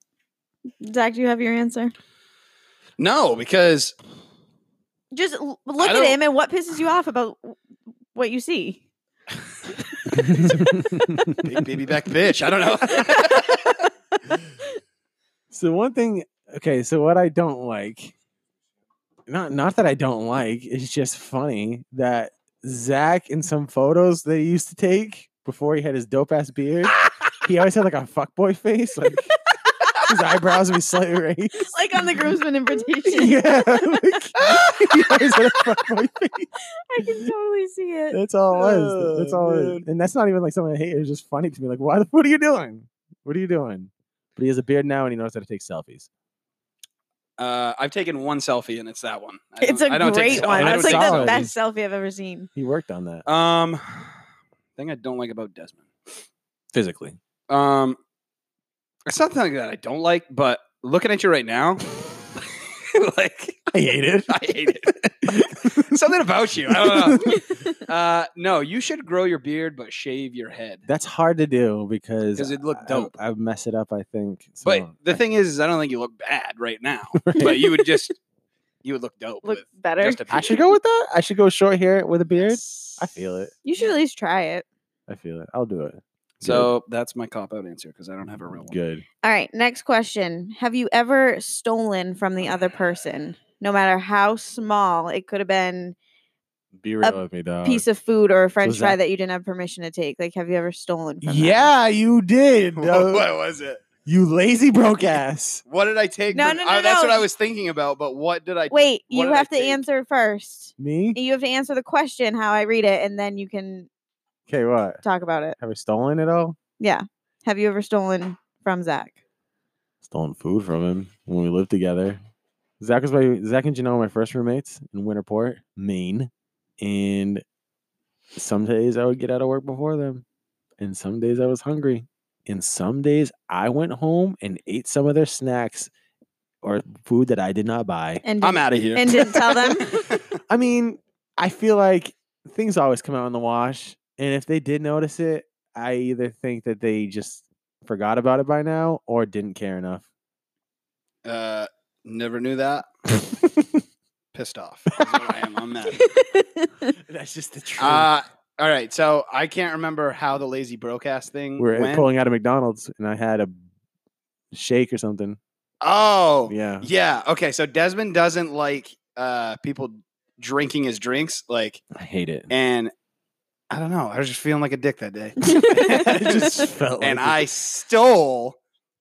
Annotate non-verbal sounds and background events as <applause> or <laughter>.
Zach, do you have your answer? No, because Just l- look at don't- him and what pisses you off about w- what you see. big baby back bitch. I don't know. so one thing, okay. So what I don't like, not not that I don't like, it's just funny that Zach in some photos that he used to take before he had his dope ass beard, he always had like a fuckboy face, like his eyebrows would be slightly raised. <laughs> Like on the groomsman <laughs> invitation. yeah. <laughs> like, <laughs> he always had a fuckboy face. I can totally see it. That's all it was. That's Oh, all. It, man. and that's not even like something I hate. It was just funny to me. Like, why? the- <laughs> What are you doing? What are you doing? But he has a beard now, and he knows how to take selfies. <laughs> Uh, I've taken one selfie, and it's that one. I It's don't- a I don't take great selfies. one. I That's don't like take the selfies. best selfie I've ever seen. He worked on that take- Um, thing I don't like about Desmond. physically. Um, it's not something that I don't like, but looking at you right now, <laughs> like <laughs> I hate it. I hate it. <laughs> something about you. I don't know. <laughs> Uh, no, you should grow your beard, but shave your head. <laughs> That's hard to do because 'Cause it'd look I- dope. I, I mess it up. I think. So But the thing is, is I don't think you look bad <laughs> right now. But you would just, you would look dope. Look with better. just a I should picture. go with that. I should go short hair with a beard. I feel it. You should at least try it. I feel it. I'll do it. So that's my cop out answer because I don't have a real one. Good. All right, next question. Have you ever stolen from the other person? No matter how small, it could have been Be real with me, Uh, dog. piece of food or a french is fry that- that you didn't have permission to take? Like, have you ever stolen? From them? Yeah, you <laughs> did. <laughs> dog. was it? you lazy broke <laughs> ass. What did I take? No, from- no, I- no, that's no. what I was thinking about. But what did I? Wait, What you did I have to take? answer first. Me? You have to answer the question how I read it, and then you can Okay, what? talk about it. Have I stolen it all? Yeah. Have you ever stolen from Zach? Stolen food from him when we lived together. Zach was my Zach and Janelle were my first roommates in Winterport, Maine, and some days I would get out of work before them, and some days I was hungry, And some days I went home and ate some of their snacks or food that I did not buy. And I'm out of here. and didn't tell them? I mean, I feel like things always come out in the wash. And if they did notice it, I either think that they just forgot about it by now or didn't care enough. <laughs> <laughs> uh, never knew that. Pissed off. <laughs> That's what I am. I'm mad. That's just the truth. Uh, all right. So I can't remember how the lazy broadcast thing We're went. pulling out of McDonald's and I had a shake or something. oh, Yeah. yeah. Okay. So Desmond doesn't like uh, people drinking his drinks. Like, I hate <laughs> it. and I don't know. I was just feeling like a dick that day. <laughs> I <laughs> just felt and like it. I stole